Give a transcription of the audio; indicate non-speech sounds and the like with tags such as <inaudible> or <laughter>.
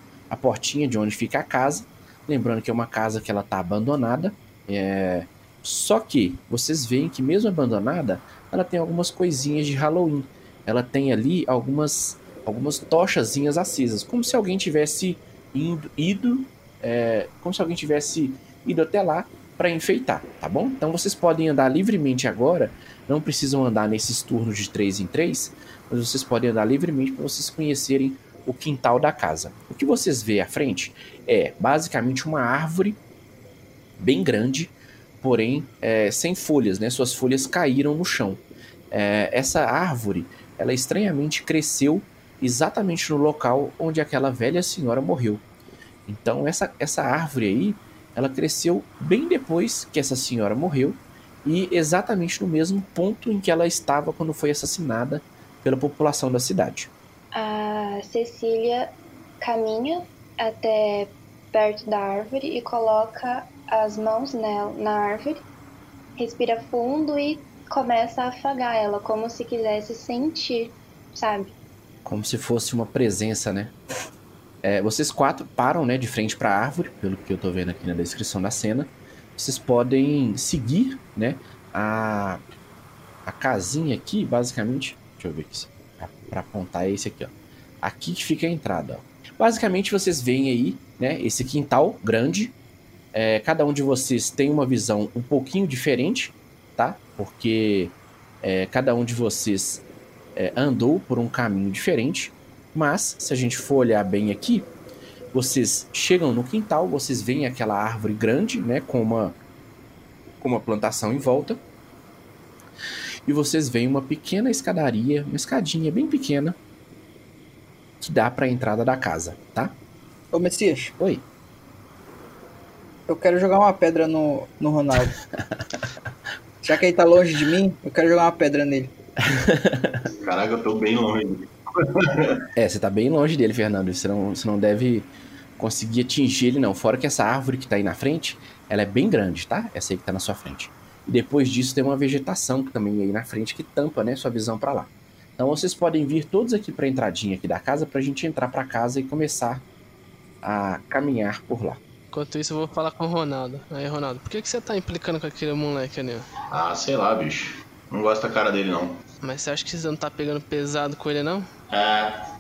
a portinha de onde fica a casa. Lembrando que é uma casa que ela tá abandonada. É... Só que vocês veem que mesmo abandonada, ela tem algumas coisinhas de Halloween. Ela tem ali algumas algumas tochazinhas acesas, como se alguém tivesse indo, ido, é, como se alguém tivesse ido até lá para enfeitar, tá bom? Então vocês podem andar livremente agora, não precisam andar nesses turnos de 3 em 3, mas vocês podem andar livremente para vocês conhecerem o quintal da casa. O que vocês vê à frente é basicamente uma árvore bem grande, porém é, sem folhas, né? Suas folhas caíram no chão. É, essa árvore, ela estranhamente cresceu exatamente no local onde aquela velha senhora morreu. Então essa, essa árvore aí, ela cresceu bem depois que essa senhora morreu e exatamente no mesmo ponto em que ela estava quando foi assassinada pela população da cidade. A Cecília caminha até perto da árvore e coloca as mãos nela, na árvore, respira fundo e começa a afagar ela, como se quisesse sentir, sabe? como se fosse uma presença, né? É, vocês quatro param, né, de frente para a árvore, pelo que eu tô vendo aqui na descrição da cena. Vocês podem seguir, né, a, a casinha aqui, basicamente. Deixa eu ver aqui, para apontar esse aqui, ó. Aqui que fica a entrada, ó. Basicamente vocês veem aí, né, esse quintal grande. É, cada um de vocês tem uma visão um pouquinho diferente, tá? Porque é, cada um de vocês é, andou por um caminho diferente, mas se a gente for olhar bem aqui, vocês chegam no quintal, vocês veem aquela árvore grande, né, com uma, com uma plantação em volta, e vocês veem uma pequena escadaria, uma escadinha bem pequena, que dá para a entrada da casa, tá? Ô Messias. Oi. Eu quero jogar uma pedra no, no Ronaldo. <laughs> Já que ele tá longe de mim, eu quero jogar uma pedra nele. Caraca, eu tô bem longe. <laughs> é, você tá bem longe dele, Fernando. Você não, você não deve conseguir atingir ele, não. Fora que essa árvore que tá aí na frente, ela é bem grande, tá? Essa aí que tá na sua frente. E depois disso tem uma vegetação que também aí na frente que tampa, né, sua visão para lá. Então vocês podem vir todos aqui pra entradinha aqui da casa pra gente entrar pra casa e começar a caminhar por lá. Enquanto isso, eu vou falar com o Ronaldo. Aí, Ronaldo, por que, que você tá implicando com aquele moleque ali? Ah, sei lá, bicho. Não gosto da cara dele, não. Mas você acha que você não tá pegando pesado com ele, não? É,